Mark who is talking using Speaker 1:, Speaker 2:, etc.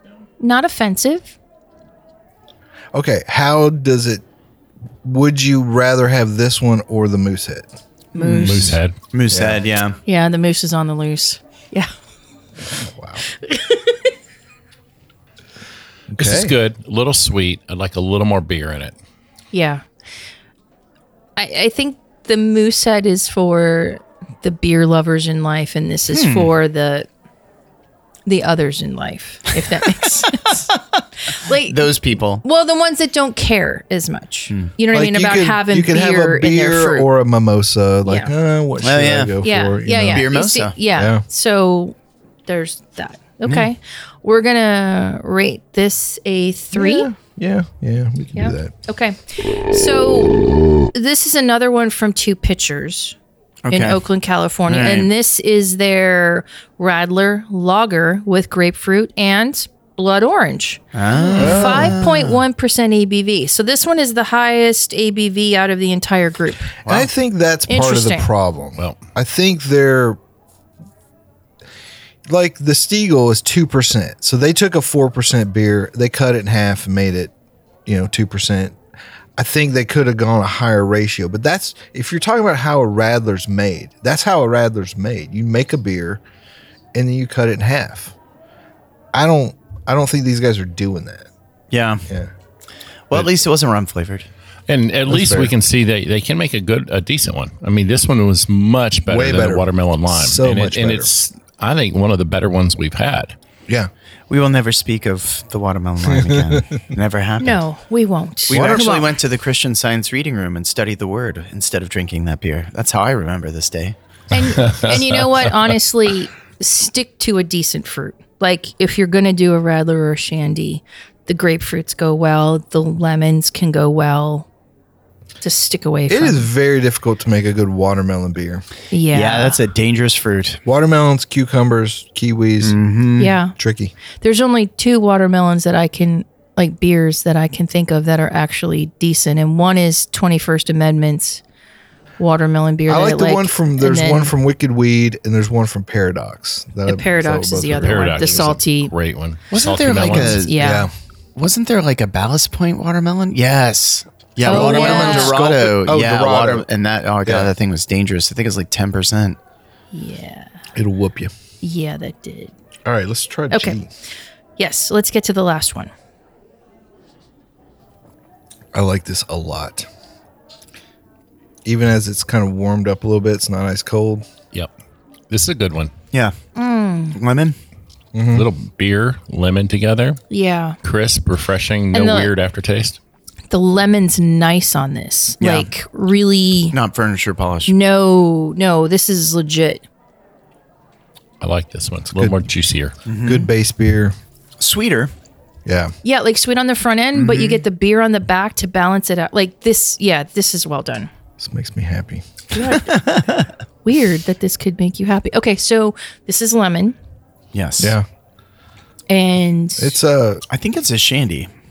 Speaker 1: Not offensive.
Speaker 2: Okay, how does it? Would you rather have this one or the moose head?
Speaker 3: Moose head.
Speaker 4: Moose head, yeah.
Speaker 1: Yeah, the moose is on the loose. Yeah.
Speaker 3: This is
Speaker 2: Okay.
Speaker 3: good. A little sweet. I'd like a little more beer in it.
Speaker 1: Yeah. I, I think the moose head is for the beer lovers in life, and this is for the the others in life, if that makes sense. like
Speaker 4: Those people.
Speaker 1: well, the ones that don't care as much. You know what I mean
Speaker 2: you
Speaker 1: about
Speaker 2: could-
Speaker 1: having
Speaker 2: you could
Speaker 1: beer,
Speaker 2: have a
Speaker 1: in their
Speaker 2: beer
Speaker 1: fruit.
Speaker 2: or a mimosa. Like,
Speaker 1: Yeah.
Speaker 2: uh,
Speaker 3: Oh,
Speaker 2: what should
Speaker 4: Well, yeah.
Speaker 2: I go
Speaker 1: yeah,
Speaker 2: for? you
Speaker 1: yeah,
Speaker 2: know?
Speaker 1: yeah.
Speaker 4: Beer
Speaker 1: You see-
Speaker 4: mosa.
Speaker 1: yeah.
Speaker 2: Yeah. Mm.
Speaker 1: So there's that. Okay, we're gonna rate this a three.
Speaker 2: yeah, yeah. We can
Speaker 1: Yeah.
Speaker 2: do that.
Speaker 1: Okay. So this is another one from Two Pitchers in
Speaker 4: Okay.
Speaker 1: Oakland, California.
Speaker 4: All right.
Speaker 1: And this is their Radler Lager with grapefruit and blood orange.
Speaker 4: Ah.
Speaker 1: 5.1% ABV. So this one is the highest ABV out of the entire group.
Speaker 2: And I think that's part of the
Speaker 1: Interesting.
Speaker 2: problem.
Speaker 3: Well.
Speaker 2: I think they're like the Stiegel is two percent, so they took a four percent beer, they cut it in half and made it, you know, two percent. I think they could have gone a higher ratio, but that's if you're talking about how a Radler's made. That's how a Radler's made. You make a beer, and then you cut it in half. I don't. I don't think these guys are doing that.
Speaker 4: Yeah.
Speaker 2: Yeah.
Speaker 4: Well, at least it wasn't rum flavored.
Speaker 3: And at least we
Speaker 2: fair.
Speaker 3: can see that they can make a good, a decent one. I mean, this one was much better
Speaker 2: Way
Speaker 3: than
Speaker 2: better.
Speaker 3: the watermelon lime.
Speaker 2: So
Speaker 3: and
Speaker 2: much
Speaker 3: and
Speaker 2: better.
Speaker 3: it's, I think, one of the better ones we've had.
Speaker 2: Yeah.
Speaker 4: We will never speak of the watermelon lime again. Never happened.
Speaker 1: No, we won't.
Speaker 4: We
Speaker 2: Watermelon-
Speaker 4: actually went to the Christian Science reading room and studied the word instead of drinking that beer. That's how I remember this day.
Speaker 1: and, and you know what? Honestly, stick to a decent fruit. Like if you're gonna do a radler or a shandy, the grapefruits go well. The lemons can go well. Just stick away
Speaker 2: It
Speaker 1: from.
Speaker 2: is very difficult to make a good watermelon beer.
Speaker 1: Yeah,
Speaker 4: that's a dangerous fruit.
Speaker 2: Watermelons, cucumbers, kiwis,
Speaker 1: yeah.
Speaker 2: tricky.
Speaker 1: There's only two watermelons that I can like beers that I can think of that are actually decent, and one is 21st Amendment's watermelon beer.
Speaker 2: I
Speaker 1: that
Speaker 2: like the one from
Speaker 1: and
Speaker 2: there's
Speaker 1: then
Speaker 2: one from Wicked Weed and there's one from Paradox. That I-
Speaker 1: the Paradox
Speaker 2: so
Speaker 1: is the
Speaker 2: both
Speaker 1: other one,
Speaker 2: are-
Speaker 1: the
Speaker 3: is a
Speaker 1: salty.
Speaker 3: great one.
Speaker 4: Wasn't
Speaker 3: Salty
Speaker 4: there like
Speaker 3: melons.
Speaker 4: a
Speaker 1: Yeah.
Speaker 4: wasn't there like a ballast point watermelon? Yes. Yeah,
Speaker 1: Oh,
Speaker 4: watermelon
Speaker 1: yeah.
Speaker 4: Dorado.
Speaker 2: Sculpted- oh,
Speaker 4: yeah,
Speaker 2: Dorado.
Speaker 4: water and that oh god,
Speaker 2: Yeah.
Speaker 4: that thing was dangerous. I think it was like ten percent.
Speaker 1: Yeah,
Speaker 2: It'll whoop you.
Speaker 1: yeah, that did.
Speaker 2: All right, let's try
Speaker 1: Okay.
Speaker 2: G.
Speaker 1: Yes, let's get to the last one.
Speaker 2: I like this a lot. Even as it's kind of warmed up a little bit, it's not ice cold.
Speaker 3: Yep. This is a good one.
Speaker 4: Yeah.
Speaker 1: Mm.
Speaker 4: Lemon?
Speaker 2: Mm-hmm.
Speaker 3: Little beer, lemon together,
Speaker 1: Yeah.
Speaker 3: crisp, refreshing, no
Speaker 1: And the-
Speaker 3: weird aftertaste.
Speaker 1: The lemon's nice on this.
Speaker 4: Yeah.
Speaker 1: Like really
Speaker 4: Not furniture polish.
Speaker 1: no, no, this is legit.
Speaker 3: I like this one. It's a little more juicier.
Speaker 2: Good base beer.
Speaker 4: Sweeter.
Speaker 2: Yeah.
Speaker 1: Yeah, like sweet on the front end, but you get the beer on the back to balance it out. Like this, yeah, this is well done.
Speaker 2: This makes me happy.
Speaker 1: Weird that this could make you happy. Okay, so this is lemon
Speaker 4: Yes.
Speaker 2: Yeah.
Speaker 1: and
Speaker 2: It's uh, a
Speaker 4: I think it's a shandy.